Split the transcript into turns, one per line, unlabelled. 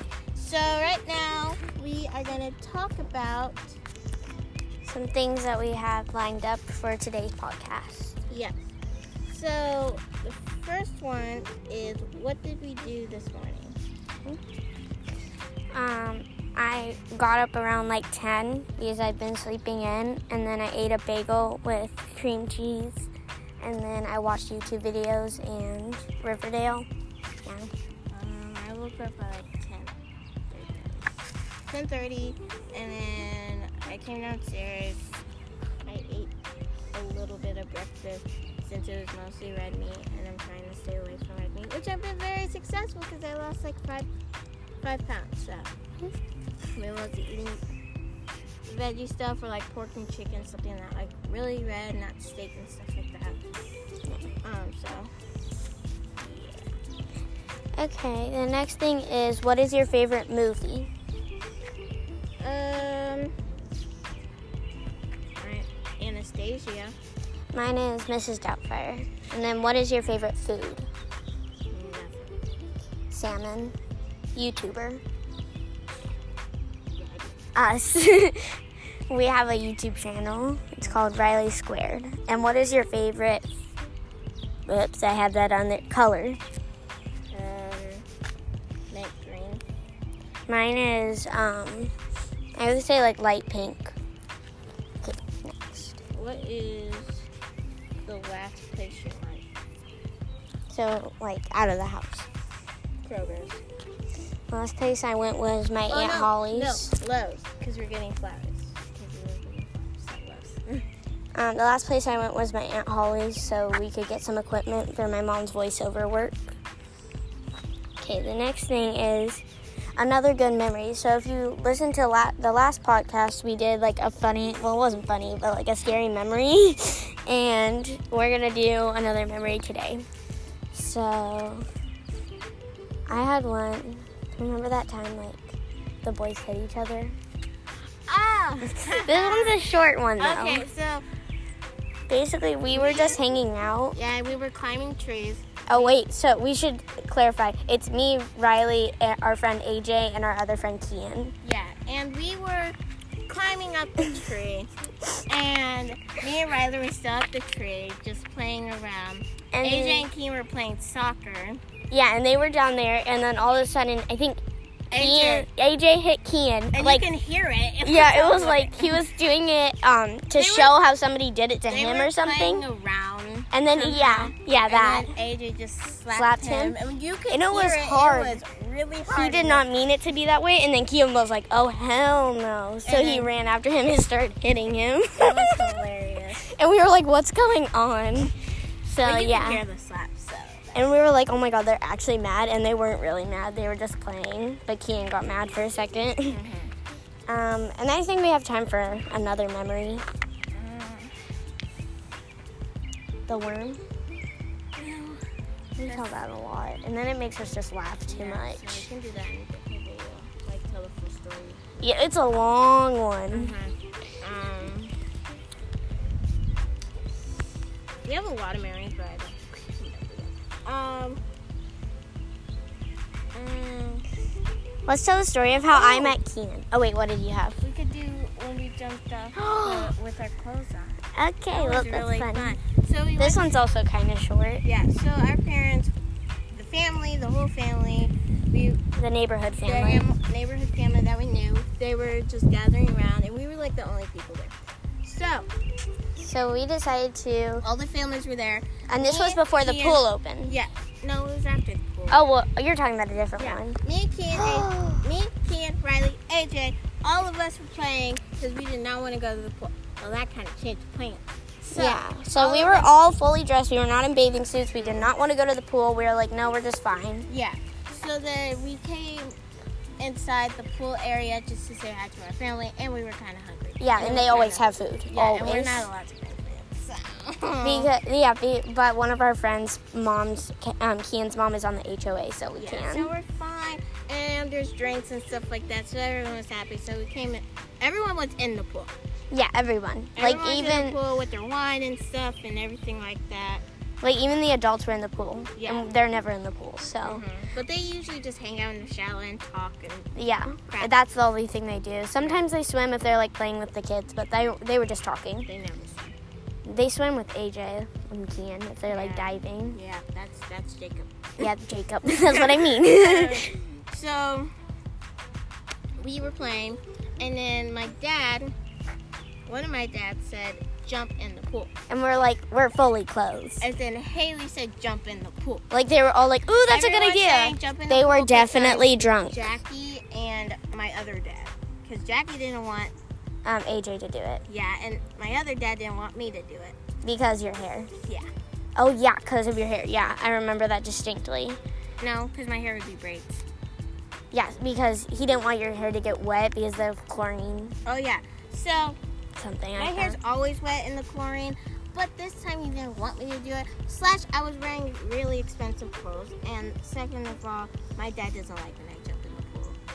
So right now we are gonna talk about
Some things that we have lined up for today's podcast.
yes. So the first one is what did we do this morning?
Um, I got up around like 10 because I've been sleeping in, and then I ate a bagel with cream cheese, and then I watched YouTube videos and Riverdale.
Um, I woke up at like ten ten thirty, and then I came downstairs. I ate a little bit of breakfast since it was mostly red meat, and I'm trying to stay away from red meat, which I've been very successful because I lost like five five pounds. So I've been mostly eating veggie stuff or like pork and chicken, something that like really red, not steak and stuff like that. Um, so
Okay, the next thing is what is your favorite movie?
Um, alright, Anastasia.
Mine is Mrs. Doubtfire. And then what is your favorite food?
Nothing.
Salmon. YouTuber. Us. we have a YouTube channel. It's called Riley Squared. And what is your favorite? Whoops, I have that on the color.
Um, mint green.
Mine is um, I would say like light pink. Okay, next.
What is the last place you like?
So like out of the house.
Kroger's.
Last place I went was my aunt Holly's.
Oh, No, Lowe's, because we're getting flowers. 'Cause we were getting flowers at Lowe's.
Um, the last place I went was my Aunt Holly's, so we could get some equipment for my mom's voiceover work. Okay, the next thing is another good memory. So if you listen to la- the last podcast, we did like a funny, well, it wasn't funny, but like a scary memory. and we're gonna do another memory today. So I had one. Remember that time, like, the boys hit each other?
Ah!
This one's a short one, though.
Okay, so
Basically, we were just hanging out
yeah, we were climbing trees.
Oh wait, so we should clarify. It's me, Riley, and our friend AJ, and our other friend Kian.
Yeah, and we were climbing up the tree, and me and Riley were still up the tree, just playing around.
And
AJ
then-
and Keen were playing soccer.
yeah, and they were down there, and then all of a sudden, I think Kian,
AJ,
AJ hit Kian.
and
like,
you can hear it.
yeah, it was like he was doing it um to
They
show how somebody did it to
they
him
were
or something.
Playing around.
and then yeah, yeah, that
And then AJ just slapped,
Slapped him.
him. and you could
And it
hear
was hard.
It was really
he
hard.
did not mean it to be that way. And then Kian was like, "Oh hell no!" So
And
he
then-
ran after him and started hitting him.
It was hilarious.
and we were like, "What's going on?" So
But you
yeah.
can hear the slap. So
And we were like, oh my god, they're actually mad. And they weren't really mad, they were just playing. But Kian got mad for a 2nd
Mm-hmm.
Um, and I think we have time for another memory the worm. We tell that a lot. And then it makes us just laugh too
yeah, So
much.
we can do that. And people will like tell the full story.
Yeah, it's a long one.
Um, we have a lot of memories, but I don't remember them. Um, um,
Let's tell the story of how I met Kian. Oh, wait, what did you have?
we could do when we jumped off uh, with our clothes on.
Okay,
That
well,
was
that's
really
fun.
fun. So we
This
went-
one's also kind of short.
yeah. So our parents, the family, the whole family, we
The neighborhood
their
family.
am- neighborhood family that we knew, they were just gathering around, and we were like the only people there. So
So we decided to.
all the families were there.
And this was
Me,
before the
Kian-
pool opened.
Yeah. No, it was after the pool.
Oh, well, you're talking about a different
Yeah.
one.
Me, Kian, A- me, Kian, Riley, AJ, all of us were playing because we did not want to go to the pool. Well, that kind of changed the plan. So,
yeah. So
all
we
of
were
us-
all fully dressed. We were not in bathing suits. We did not want to go to the pool. We were like, no, we're just fine.
Yeah. So then we came inside the pool area just to say hi to our family, and we were kind of hungry.
Yeah, and
we
they
were
always
kinda-
have food.
Yeah,
always.
and we're not allowed to bring food. So.
because, yeah, be, but one of our friends' mom's, um, Kian's mom is on the HOA, so we
Yeah,
can.
so we're fine, and there's drinks and stuff like that, so everyone was happy. So we came in. Everyone was in the pool.
yeah, everyone.
Everyone
like
was in
even
the pool with their wine and stuff and everything like that.
Like even the adults were in the pool,
Yeah.
and they're never in the pool. So
But they usually just hang out in the shower and talk. And
yeah,
Crap.
that's the only thing they do. Sometimes they swim if they're like playing with the kids, but they they were just talking.
they never.
They swim with AJ and Kian if they're like
Yeah.
diving.
Yeah, that's that's Jacob.
Yeah, Jacob. that's what I mean.
Uh, so we were playing, and then my dad, one of my dads said, "Jump in the pool,"
and we're like we're fully clothed.
and then Haley said, "Jump in the pool."
Like they were all like, "Ooh, that's a
Everyone
good idea."
sang, "Jump in the
they were
pool," besides
definitely drunk.
Jackie and my other dad, because Jackie didn't want,
Um, AJ to do it
yeah, and my other dad didn't want me to do it.
because your hair.
Yeah,
Oh yeah, because of your hair. Yeah, I remember that distinctly.
no, because my hair would be braids.
Yeah, because he didn't want your hair to get wet because of chlorine,
Oh yeah. So
something.
my
like
hair's
that.
always wet in the chlorine, but this time you didn't want me to do it. Slash, I was wearing really expensive clothes, and second of all, my dad doesn't like when I jump in the pool